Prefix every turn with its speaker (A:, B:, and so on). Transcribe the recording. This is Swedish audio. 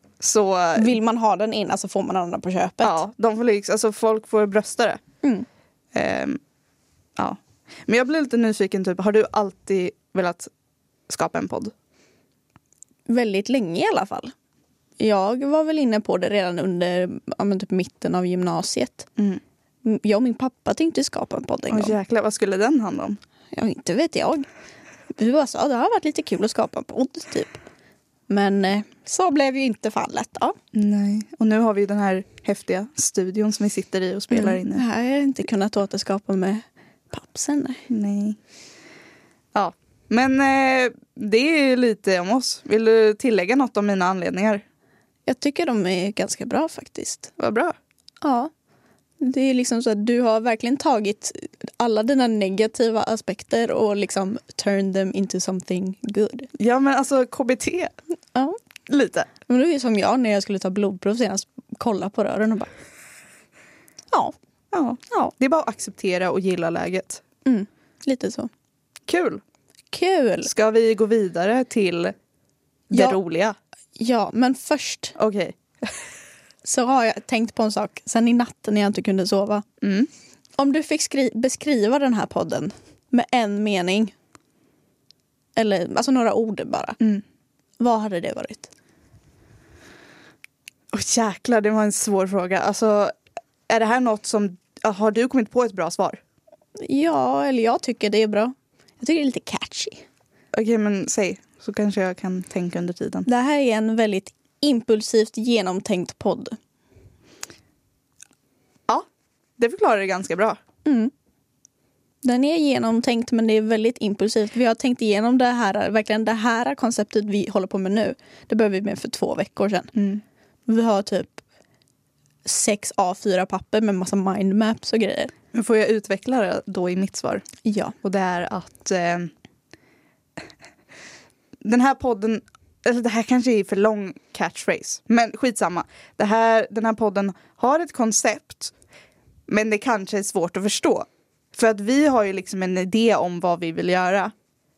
A: Så eh,
B: Vill man ha den ena så får man den andra på köpet.
A: ja, de får liksom, alltså folk får brösta det.
B: Mm.
A: Ehm, ja. Men jag blir lite nyfiken, typ, har du alltid velat skapa en podd?
B: Väldigt länge i alla fall. Jag var väl inne på det redan under ja, men typ mitten av gymnasiet.
A: Mm.
B: M- Jag och min pappa tänkte skapa en podd en
A: Åh
B: gång.
A: jäklar, vad skulle den handla om?
B: Ja, inte vet jag. Vi bara sa det har varit lite kul att skapa en podd typ. Men eh, så blev ju inte fallet. Ja.
A: Nej. Och nu har vi ju den här häftiga studion som vi sitter i och spelar in
B: Det
A: i.
B: Mm, här har jag inte kunnat återskapa med pappsen. nej.
A: Nej. Ja, men eh, det är ju lite om oss. Vill du tillägga något om mina anledningar?
B: Jag tycker de är ganska bra faktiskt.
A: Vad bra.
B: Ja. Det är liksom så att du har verkligen tagit alla dina negativa aspekter och liksom turned them into something good.
A: Ja, men alltså KBT.
B: Ja.
A: Lite.
B: Men det är ju som jag när jag skulle ta blodprov senast, kolla på rören och bara Ja,
A: Ja.
B: ja,
A: Det är bara att acceptera och gilla läget.
B: mm, lite så.
A: Kul!
B: Kul!
A: Ska vi gå vidare till det
B: Ja.
A: roliga?
B: Ja, men först
A: Okej.
B: så har jag tänkt på en sak sen i natten när jag inte kunde sova.
A: Mm.
B: Om du fick skri- beskriva den här podden med en mening, eller alltså några ord bara,
A: Mm.
B: vad hade det varit?
A: Åh, jäklar, det var en svår fråga. Alltså, är det här något som... Har du kommit på ett bra svar?
B: Ja, eller jag tycker det är bra. Jag tycker det är lite catchy.
A: Okej, men säg. Så kanske jag kan tänka under tiden.
B: Det här är en väldigt impulsivt genomtänkt podd.
A: Ja, det förklarar det ganska bra.
B: Mm. Den är genomtänkt men det är väldigt impulsivt. Vi har tänkt igenom det här, verkligen det här konceptet vi håller på med nu. Det började vi med för två veckor sedan.
A: Mm.
B: Vi har typ sex A4-papper med massa mindmaps och grejer.
A: Men får jag utveckla det då i mitt svar?
B: Ja.
A: Och det är att eh, den här podden, eller det här kanske är för lång catchphrase, men skitsamma. Det här, den här podden har ett koncept, men det kanske är svårt att förstå. För att vi har ju liksom en idé om vad vi vill göra.